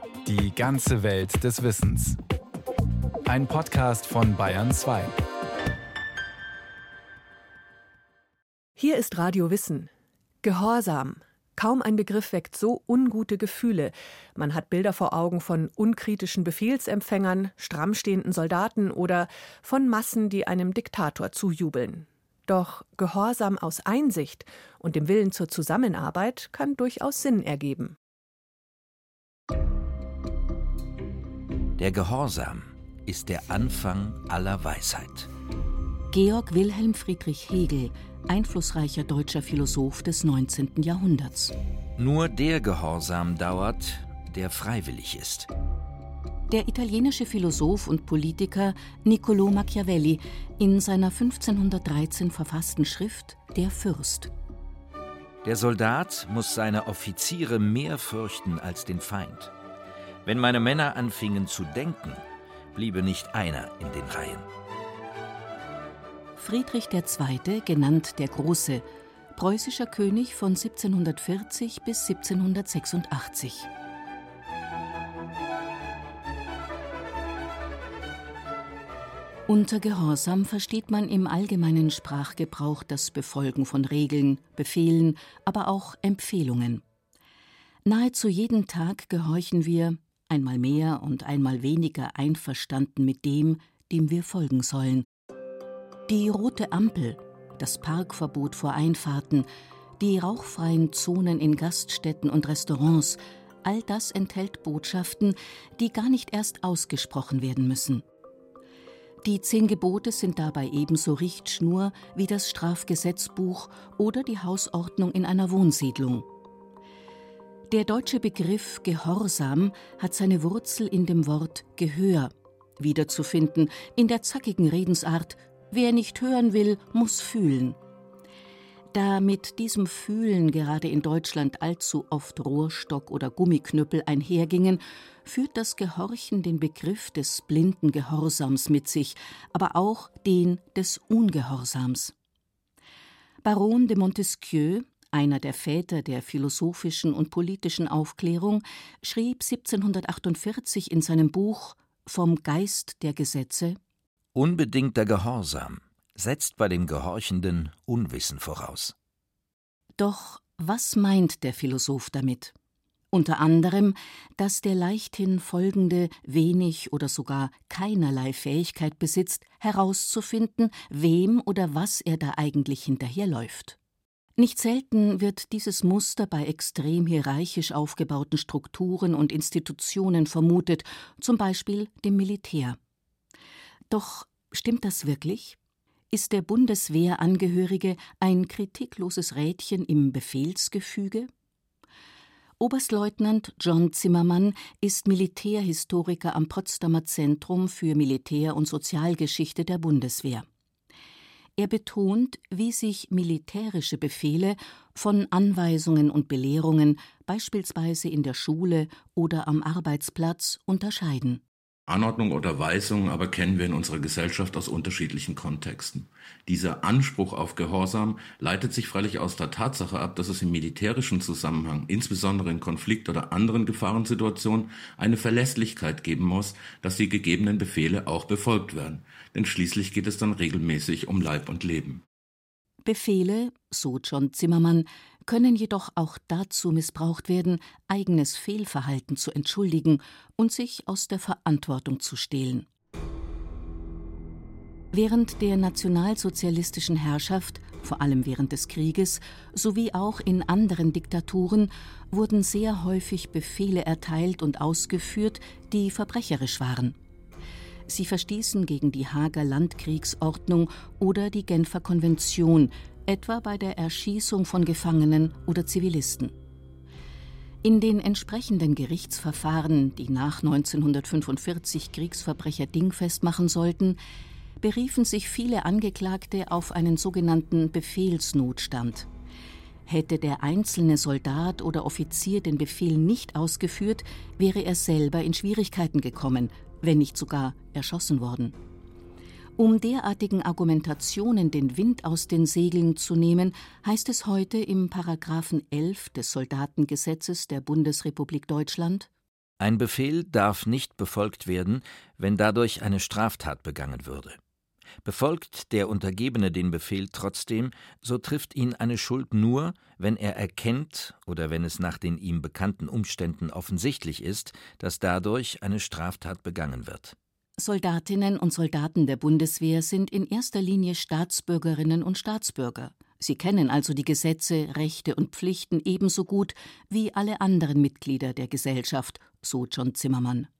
Die ganze Welt des Wissens. Ein Podcast von Bayern 2. Hier ist Radio Wissen. Gehorsam. Kaum ein Begriff weckt so ungute Gefühle. Man hat Bilder vor Augen von unkritischen Befehlsempfängern, strammstehenden Soldaten oder von Massen, die einem Diktator zujubeln. Doch Gehorsam aus Einsicht und dem Willen zur Zusammenarbeit kann durchaus Sinn ergeben. Der Gehorsam ist der Anfang aller Weisheit. Georg Wilhelm Friedrich Hegel, einflussreicher deutscher Philosoph des 19. Jahrhunderts. Nur der Gehorsam dauert, der freiwillig ist. Der italienische Philosoph und Politiker Niccolò Machiavelli in seiner 1513 verfassten Schrift Der Fürst. Der Soldat muss seine Offiziere mehr fürchten als den Feind. Wenn meine Männer anfingen zu denken, bliebe nicht einer in den Reihen. Friedrich II., genannt der Große, preußischer König von 1740 bis 1786. Unter Gehorsam versteht man im allgemeinen Sprachgebrauch das Befolgen von Regeln, Befehlen, aber auch Empfehlungen. Nahezu jeden Tag gehorchen wir, einmal mehr und einmal weniger einverstanden mit dem, dem wir folgen sollen. Die rote Ampel, das Parkverbot vor Einfahrten, die rauchfreien Zonen in Gaststätten und Restaurants, all das enthält Botschaften, die gar nicht erst ausgesprochen werden müssen. Die zehn Gebote sind dabei ebenso Richtschnur wie das Strafgesetzbuch oder die Hausordnung in einer Wohnsiedlung. Der deutsche Begriff Gehorsam hat seine Wurzel in dem Wort Gehör, wiederzufinden in der zackigen Redensart Wer nicht hören will, muss fühlen. Da mit diesem Fühlen gerade in Deutschland allzu oft Rohrstock oder Gummiknüppel einhergingen, führt das Gehorchen den Begriff des blinden Gehorsams mit sich, aber auch den des Ungehorsams. Baron de Montesquieu einer der Väter der philosophischen und politischen Aufklärung, schrieb 1748 in seinem Buch Vom Geist der Gesetze Unbedingter Gehorsam setzt bei dem Gehorchenden Unwissen voraus. Doch was meint der Philosoph damit? Unter anderem, dass der leichthin folgende wenig oder sogar keinerlei Fähigkeit besitzt, herauszufinden, wem oder was er da eigentlich hinterherläuft. Nicht selten wird dieses Muster bei extrem hierarchisch aufgebauten Strukturen und Institutionen vermutet, zum Beispiel dem Militär. Doch stimmt das wirklich? Ist der Bundeswehrangehörige ein kritikloses Rädchen im Befehlsgefüge? Oberstleutnant John Zimmermann ist Militärhistoriker am Potsdamer Zentrum für Militär- und Sozialgeschichte der Bundeswehr. Er betont, wie sich militärische Befehle von Anweisungen und Belehrungen beispielsweise in der Schule oder am Arbeitsplatz unterscheiden Anordnung oder Weisung aber kennen wir in unserer Gesellschaft aus unterschiedlichen Kontexten. Dieser Anspruch auf Gehorsam leitet sich freilich aus der Tatsache ab, dass es im militärischen Zusammenhang, insbesondere in Konflikt- oder anderen Gefahrensituationen, eine Verlässlichkeit geben muss, dass die gegebenen Befehle auch befolgt werden. Denn schließlich geht es dann regelmäßig um Leib und Leben. Befehle, so John Zimmermann, können jedoch auch dazu missbraucht werden, eigenes Fehlverhalten zu entschuldigen und sich aus der Verantwortung zu stehlen. Während der nationalsozialistischen Herrschaft, vor allem während des Krieges, sowie auch in anderen Diktaturen wurden sehr häufig Befehle erteilt und ausgeführt, die verbrecherisch waren. Sie verstießen gegen die Hager Landkriegsordnung oder die Genfer Konvention, etwa bei der Erschießung von Gefangenen oder Zivilisten. In den entsprechenden Gerichtsverfahren, die nach 1945 Kriegsverbrecher dingfest machen sollten, beriefen sich viele Angeklagte auf einen sogenannten Befehlsnotstand. Hätte der einzelne Soldat oder Offizier den Befehl nicht ausgeführt, wäre er selber in Schwierigkeiten gekommen, wenn nicht sogar erschossen worden. Um derartigen Argumentationen den Wind aus den Segeln zu nehmen, heißt es heute im Paragraphen 11 des Soldatengesetzes der Bundesrepublik Deutschland Ein Befehl darf nicht befolgt werden, wenn dadurch eine Straftat begangen würde. Befolgt der Untergebene den Befehl trotzdem, so trifft ihn eine Schuld nur, wenn er erkennt oder wenn es nach den ihm bekannten Umständen offensichtlich ist, dass dadurch eine Straftat begangen wird. Soldatinnen und Soldaten der Bundeswehr sind in erster Linie Staatsbürgerinnen und Staatsbürger. Sie kennen also die Gesetze, Rechte und Pflichten ebenso gut wie alle anderen Mitglieder der Gesellschaft, so John Zimmermann.